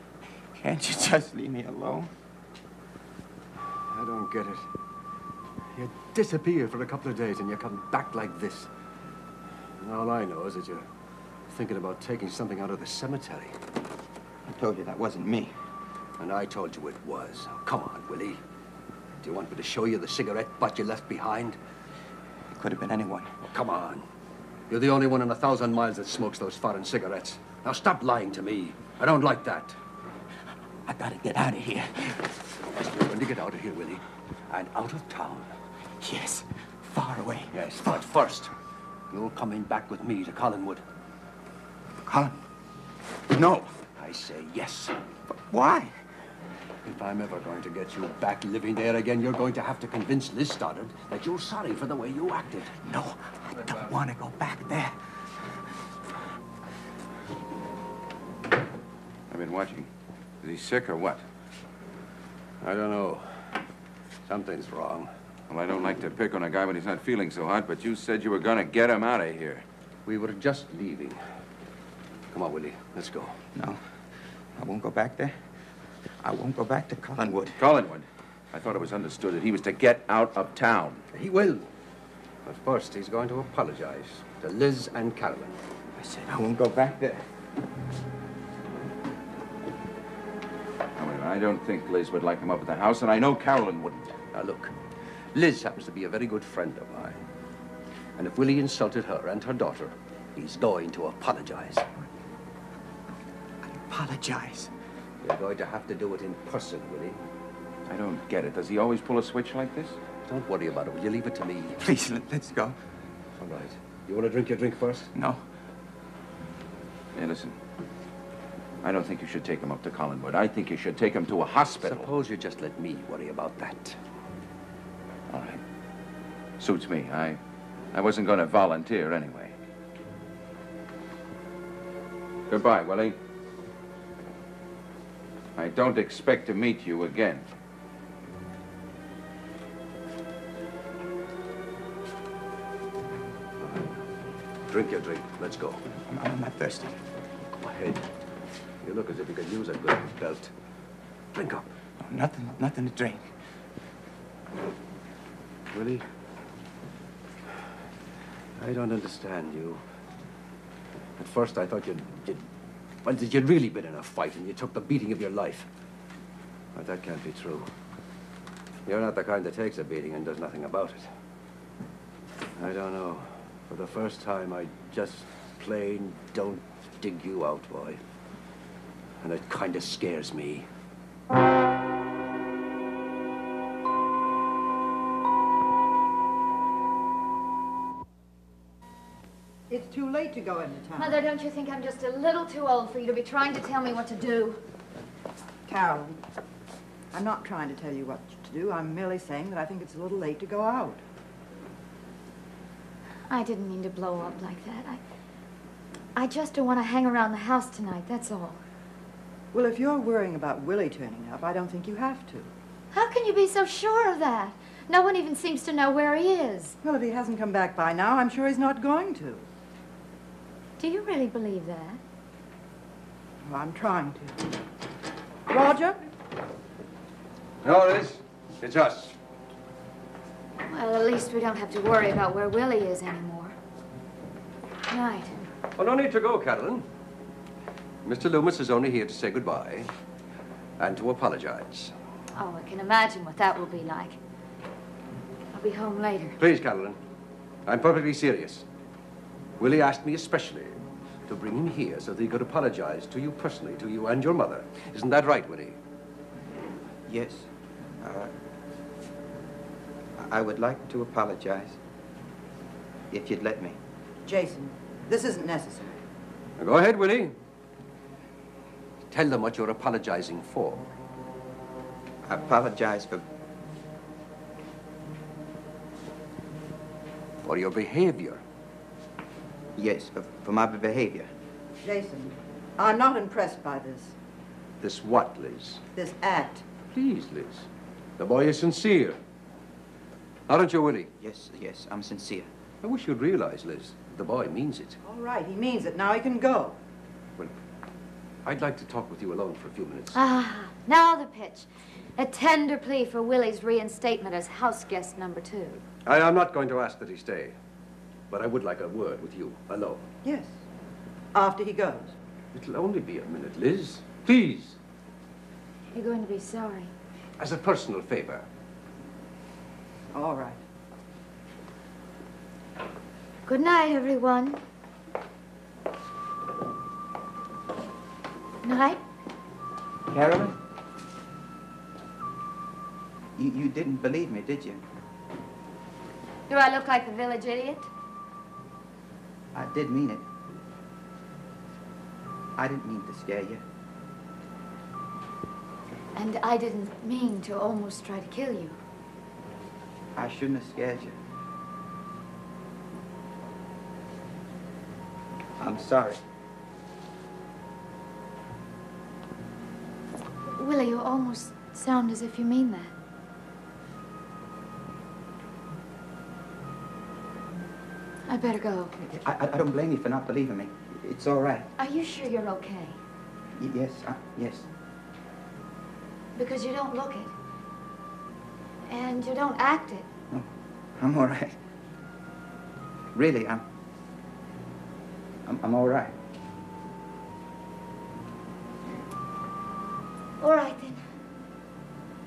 Can't you just leave me alone? I don't get it. Disappear for a couple of days and you come back like this. And all I know is that you're thinking about taking something out of the cemetery. I told you that wasn't me. And I told you it was. Now, come on, Willie. Do you want me to show you the cigarette butt you left behind? It could have been anyone. Oh, come on. You're the only one in a thousand miles that smokes those foreign cigarettes. Now stop lying to me. I don't like that. I gotta get out of here. You're going to get out of here, Willie. And out of town. Yes, far away. Yes, but first, you're coming back with me to Collinwood. Colin. No. I say yes. But Why? If I'm ever going to get you back living there again, you're going to have to convince Liz Stoddard that you're sorry for the way you acted. No, I don't want to go back there. I've been watching. Is he sick or what? I don't know. Something's wrong. Well, I don't like to pick on a guy when he's not feeling so hot, but you said you were gonna get him out of here. We were just leaving. Come on, Willie. Let's go. No, I won't go back there. I won't go back to Collinwood. Collinwood. I thought it was understood that he was to get out of town. He will. But first, he's going to apologize to Liz and Carolyn. I said I won't go back there. However, I don't think Liz would like him up at the house, and I know Carolyn wouldn't. Now, look. Liz happens to be a very good friend of mine. And if Willie insulted her and her daughter, he's going to apologize. I Apologize. You're going to have to do it in person, Willie. I don't get it. Does he always pull a switch like this? Don't worry about it. Will you leave it to me? Please, let, let's go. All right. You want to drink your drink first? No. Hey, listen. I don't think you should take him up to Collinwood. I think you should take him to a hospital. Suppose you just let me worry about that. All right. Suits me. I, I wasn't going to volunteer anyway. Goodbye, Willie. I don't expect to meet you again. Drink your drink. Let's go. I'm, I'm not thirsty. Go ahead. You look as if you could use a good belt. Drink up. Oh, nothing, nothing to drink. Willie, I don't understand you. At first, I thought you'd, you'd, well, you'd really been in a fight and you took the beating of your life. But that can't be true. You're not the kind that takes a beating and does nothing about it. I don't know. For the first time, I just plain don't dig you out, boy. And it kind of scares me. It's too late to go into town. Mother, don't you think I'm just a little too old for you to be trying to tell me what to do? Carolyn, I'm not trying to tell you what to do. I'm merely saying that I think it's a little late to go out. I didn't mean to blow up like that. I, I just don't want to hang around the house tonight, that's all. Well, if you're worrying about Willie turning up, I don't think you have to. How can you be so sure of that? No one even seems to know where he is. Well, if he hasn't come back by now, I'm sure he's not going to. Do you really believe that? Well, I'm trying to. Roger? No, Liz. It's us. Well, at least we don't have to worry about where Willie is anymore. Right. Well, no need to go, Carolyn. Mr. Loomis is only here to say goodbye and to apologize. Oh, I can imagine what that will be like. I'll be home later. Please, Carolyn. I'm perfectly serious. Willie asked me especially to bring him here so that he could apologize to you personally, to you and your mother. Isn't that right, Willie? Yes. Uh, I would like to apologize. If you'd let me. Jason, this isn't necessary. Now go ahead, Willie. Tell them what you're apologizing for. I apologize for For your behavior. Yes, for, for my behavior. Jason, I'm not impressed by this. This what, Liz? This act. Please, Liz. The boy is sincere. Aren't you, Willie? Yes, yes, I'm sincere. I wish you'd realize, Liz, the boy means it. All right, he means it. Now he can go. Well, I'd like to talk with you alone for a few minutes. Ah, now the pitch. A tender plea for Willie's reinstatement as house guest number two. I, I'm not going to ask that he stay, but I would like a word with you, alone. Yes. After he goes. It'll only be a minute, Liz. Please, You're going to be sorry. as a personal favor. All right. Good night, everyone. Night. Carolyn? You, you didn't believe me, did you? Do I look like the village idiot? I did mean it. I didn't mean to scare you. And I didn't mean to almost try to kill you. I shouldn't have scared you. I'm sorry. Willie, you almost sound as if you mean that. I better go. I, I, don't blame you for not believing me. It's all right. Are you sure you're okay? Y- yes, uh, yes. Because you don't look it. And you don't act it. No, I'm all right. Really, I'm. I'm, I'm all right. All right, then.